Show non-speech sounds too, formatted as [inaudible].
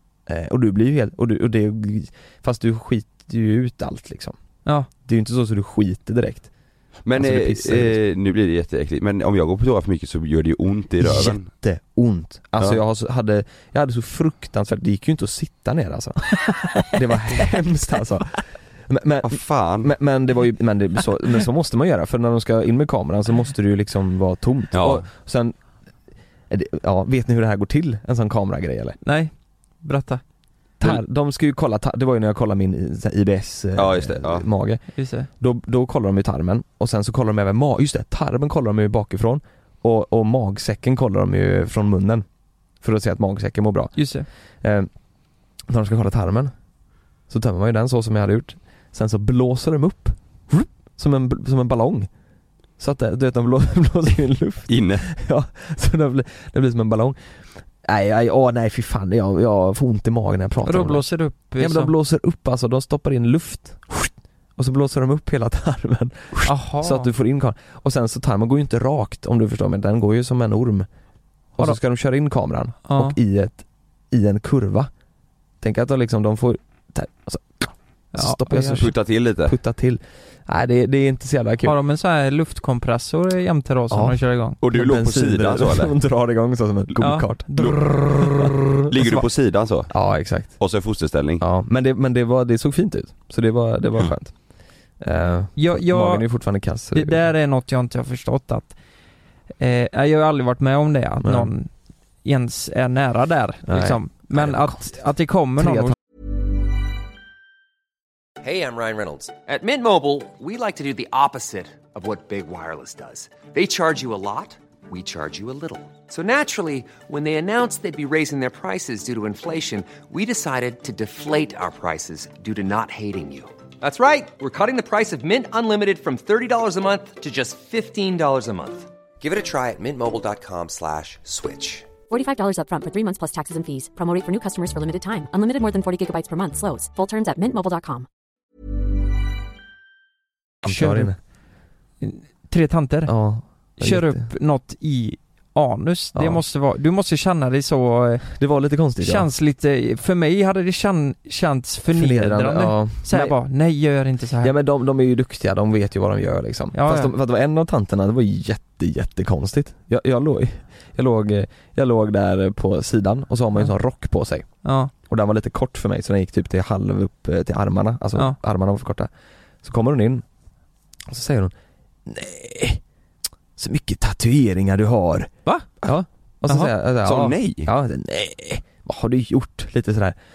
Eh, och du blir ju helt, och, du, och det, fast du skiter ju ut allt liksom. Ja. Det är ju inte så att du skiter direkt. Men Alltså, det eh, pissar eh, nu blir det jätteäckligt, men om jag går på toa för mycket så gör det ju ont i röven Jätteont. Alltså Ja. jag, har så, hade, jag hade så fruktansvärt, det gick ju inte att sitta [laughs] ner alltså. Det var hemskt alltså. Men, men, Vad fan men, men det var ju, men, det, så, men så måste man göra för när de ska in med kameran så måste det ju liksom vara tomt. Ja, Och sen, är det- ja, vet ni hur det här går till? En sån kameragrej eller? Nej. Berätta. Tar, de ska ju kolla, tar, det var ju när jag kollade min i- så här IBS eh, Ja, just det, ja. mage. Just det. Då, då kollar de ju tarmen och sen så kollar de även ma just det, tarmen kollar de ju bakifrån och, och magsäcken kollar de ju från munnen. För att se att magsäcken mår bra. Just det. Eh, när de ska kolla tarmen så tömmer man ju den så som jag hade gjort. Sen så blåser de upp Vroom! som en, som en ballong. Så att det- du vet de blå- [laughs] blåser ju in luft inne så det blir, det blir som en ballong. Nej, nej, åh, nej fy fan, jag, jag får ont i magen när jag pratar Och då om det. blåser det upp eh, Ja men de som- blåser upp alltså, de stoppar in luft och så blåser de upp hela [laughs] tarmen Ah. Aha. så att du får in kameran. Och sen så tarmen går ju inte rakt om du förstår mig, den går ju som en orm. Ja, Och då- så ska de köra in kameran Ah. Ja. och i, ett, i en kurva. Tänk att de liksom, de får ta- alltså, Ja, stoppar jag så- jävlar. Putta till lite putta till. Nej det, det är inte så jävla Ah, kul. Har de en sån här luftkompressor jämte då som Ja. de kör igång? Och du En låg på bensin- sidan så [laughs] eller? De drar igång så som en Ja. go-kart. [laughs] Ligger Alltså, du på sidan så? Ja exakt. Och så fosterställning? Ja, men det, men det, var, det såg fint ut. Så det var, det var Ja. skönt. Eh, Jag, Magen är jag, ju fortfarande kass. så det är där är något jag inte har förstått att eh, Jag har aldrig varit med om det, att Nej. någon ens är nära där Nej. liksom. Men Nej, det är att, att det kommer Tre någon och Hey, I'm Ryan Reynolds. At Mint Mobile, we like to do the opposite of what Big Wireless does. They charge you a lot, we charge you a little. So naturally, when they announced they'd be raising their prices due to inflation, we decided to deflate our prices due to not hating you. That's right. We're cutting the price of Mint Unlimited from $30 a month to just $15 a month. Give it a try at mintmobile.com slash switch. $45 upfront for three months plus taxes and fees. Promo rate for new customers for limited time. Unlimited more than 40 gigabytes per month. Slows. Full terms at mintmobile.com. de kör kör upp. in. tre tanter Ja. det var kör jätte- upp något i anus. Det Ja. måste vara, du måste känna dig så, eh, Det var lite konstigt känns lite, för mig hade det känn, känts ja. förnedrande. Ja. Så här Men- bara, nej gör inte så här. ja men de, de är ju duktiga, de vet ju vad de gör liksom. Ja, fast, ja. De, fast det var en av tanterna, det var ju jätte, jättekonstigt. Jag, jag, låg, jag, låg, eh, jag låg där på sidan och så har man ju en sån rock på sig. ja. Och den var lite kort för mig så den gick typ till halv upp eh, till armarna, alltså Ja. armarna var för korta. Så kommer hon in och så säger hon Nej, så mycket tatueringar du har. Va? Ja. Och så Jaha. säger jag, Sa jag säger, ja, hon nej? Ja, jag säger, nej, vad har du gjort? Lite sådär.